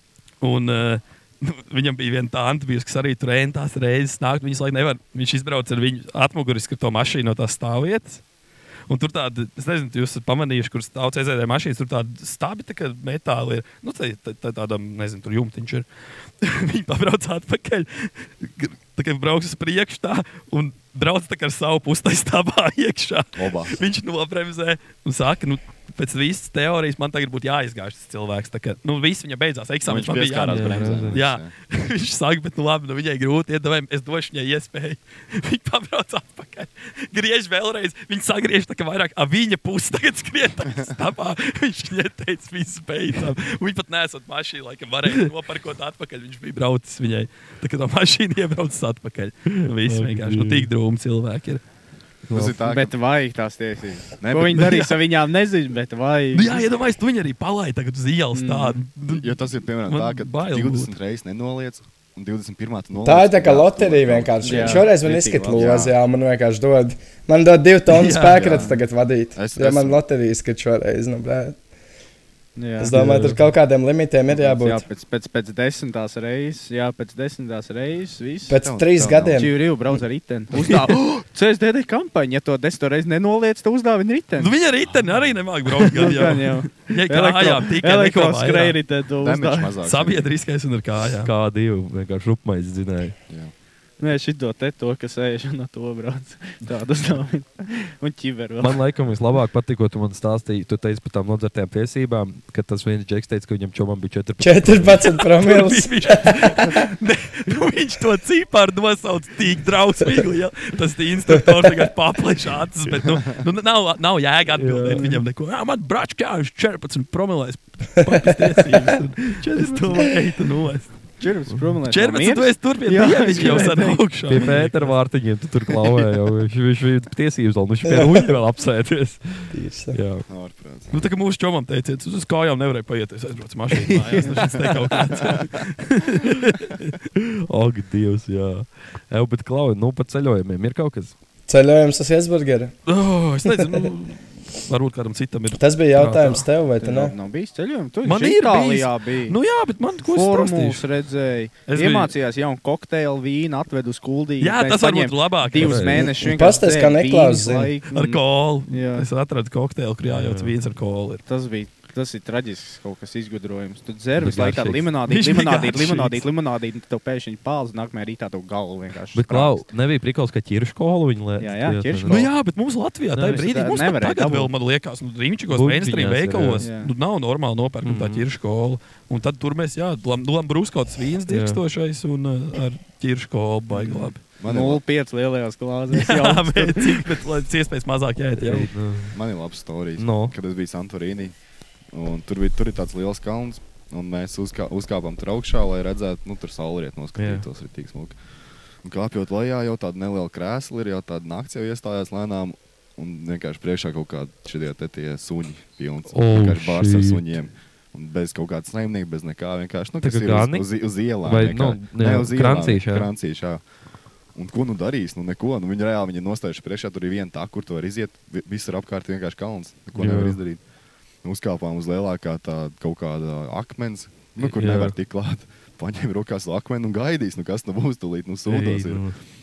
Un, eh, nu, viņam bija viena tā antibijusi, kas arī tur rentās reizes nākt. Viņas laikam nevar. Viņš izbrauca ar viņu atmuguriski ar to mašīnu no tās stāvvietas. Un tur tāda, es nezinu, vai jūs esat pamanījuši, kuras daudz aizēdēju mašīnas, tur tāda stābi, tā kā metāli ir. Nu, tā, tā, tā tādam, nezinu, tur jumtiņš ir. Viņi pabrauc atpakaļ, gr- tā kā brauks uz priekšu tā, un brauc tā kā ar savu pustai stāvā iekšā. Obā. Viņš nopremzē un saka, nu, pēc visas teorijas man tagad būtu jāizgāž šis cilvēks. Tā kā, nu, viss viņa beidzās eksāmenis, Viņš man bija pieskārās jārāda bremzēm. Jā, viņš saka, bet nu labi, nu viņai grūti iedomājam, es došu viņai iespēju. Viņa pabrauc atpakaļ, griež vēlreiz, viņa sagriež tā kā vairāk, a viņa puse tagad skriet tā kā stabā. Viņš viņai teica, viss beidzām. Viņa pat nesot mašīnu, laikam varēja noparkot atpakaļ, viņš bija braucis viņai. Tā kā tā mašīna iebraucis atpakaļ. Nu, Viss vienkārši, nu tik drūmi cilvēki ir. Nu, Tas ir tā, ka- Bet vajag tās tiesības. Ne, Ne, Ko bet- viņi darīs ar viņām, nezinu, bet vajag. Nu, jā, iedomājieties, tu viņu arī palaidi tagad uz Mm, ielas tādu. Jo tas ir piemēram Man tā, ka bail 20 reizes nenoliec, un 21. tu noliec. Tā ir tā kā loterija vienkārši. Jā. Jā, Šoreiz man Ritīgi izskata labi, jā. lozi, jā, man vienkārši dod. Man dod divu tonu Jā, spēkratu jā. tagad vadīt. Es- Es, ja es- man loterija izskata šoreiz, nu, blē. Nu Jā. Es domāju, tur kaut kādiem limitiem ir Jā, jābūt. pēc, pēc, pēc desmitās reizes, jā, pēc desmitās reizes, viss. Pēc Tev- trīs tev nav. gadiem. Čīri jau brauc ar riteni. Uzdāvi, CSDD kampaņa, ja to desmit reizes nenoliec, tad uzdāvi riteni. Nu, viņa arī tam arī nemāķi braukt. Nu, gan jau. Viņai kājām tikai neko vairāk. elektroskrējēji te to Damage uzdāvi. mazāk. Sabiedriskais un ar kājām. Kā divi vienkārši rupmais zināja. Nē, šī to te to, kas ēž un ar to brauc. Tādas nav. Un ķiveru. Man laikam vislabāk patika, ko tu man stāstīji. Tu teici par tām nodzertajām tiesībām, ka tas viens džeks teica, ka viņam čomam bija 14. 14 promils. Viņš, ne, nu viņš to cipāru nosauc tik drausmīgi. Ja? Tas ir instruktors, kas paplēš acis. Bet, nu, nu, nav, nav jēga atbildēt jā. viņam neko. Jā, man brāčs kā viņš 14 promilēs. Es to eitu nost. Čirvis, promilē. 14 tu esi tur pie Jā, dievi, es viņš jau gribēju sen teikt. Pie augšā. Pētera vārtiņiem tu tur klauvēja. jau. Viņš viņš bija tiesības, un viņš pie ruņa vēl apsēties. Tīrs. Jā. Nav ar prātu. Nu, tā kā mūsu čomam teiciet, uz uz kājām nevarēja paiet, es aizbraucu mašīnā. mājās, nu, šis te kaut kāds. Ak, Dievs, jā. Evo, bet klauvēja, nu pa ceļojumiem ir kaut kas. Ceļojums uz Iesburgeru. Oh, es nezinu, nu, varbūt kādam citam ir. Tas bija jautājums tev, vai tu ne? Nav, nav bijis ceļojums. Tu Man man ir ir Itālijā bija. Nu jā, bet man ko es prastīšu? Formulas redzēju. Es Es biju- iemācījās jaunu kokteili, vīnu, atvedu uz kuldīju. Jā, tas varbūt labāk. Divus Jā. mēnešus Un vienkārši pastāsti, dzēru kā vīnu Niklaus zina. laiku. Ar kolu. Jā. Es atradu kokteili, kur jājauc vīns ar kolu. ir. Tas bija. Tas ir traģisks kaut kas izgudrojums. Tu dzer Bet visu laiku tādu garšīgs. limonādīti, Viņš bija limonādīti, garšīgs. limonādīti, limonādīti, un tev pēkšņi pāles nākamajā rītā tev galvu vienkārši. Bet klau, nebija prikals, ka ķiršu kolu viņi liek. Jā, jā, ķiršu Nu jā, bet mums Latvijā tajā Nevis brīdī tā mums pat nevarēja tagad dabūt. vēl, man liekas, nu, rīņķīgos Buļķiņās mainstream ir, jā. veikalos Jā. nu, nav normāli nopērkam tā ķiršu kolu. Un tad tur mēs, jā, Lambrūskots vīns Jā. dirkstošais un uh, ar ķiršu kolu baigi labi. Man ir, 0,5 lielajās glāzēs. Jā, jau bet cik, bet lai iespējas mazāk jāiet. Jā. nu, lab- man ir labs stāsts. No. Kad es biju Santorīnī, un tur, bija, tur ir tāds liels kalns, un mēs uzkā, uzkāpām tur augšā, lai redzētu, nu, tur saulriet noskatītos arī tik smuki. Un kāpjot lejā, jau tāda neliela krēsla ir, jau tāda nakts jau iestājās lēnām, un vienkārši priekšā kaut kādi šie te tie suņi pilns. Oh, vienkārši bārs ar shit. suņiem. Un bez kaut kāda saimnieka, bez nekā vienkārši. Nu, Tā kas kā ir gani? uz, uz, uz ielām. Vai, vienkārši. nu, jā, ne, uz ielām, krancīši, jā. krancīši, jā. Un ko nu darīs? Nu, neko. Nu, viņa reāli viņa nostājuši priekšā. Tur ir viena tā, kur to var iziet. Vi- Viss ir apkārt vienkārši kalns. Neko Jā. jā. nevar izdarīt. Nu, Uzkāpām uz lielākā tā, kaut kāda akmens, nu, kur Jā. jā. nevar tikt klāt. Paņēma rokās to akmeni un gaidīs. Nu, kas nu būs tūlīt? Nu, sūdos ir.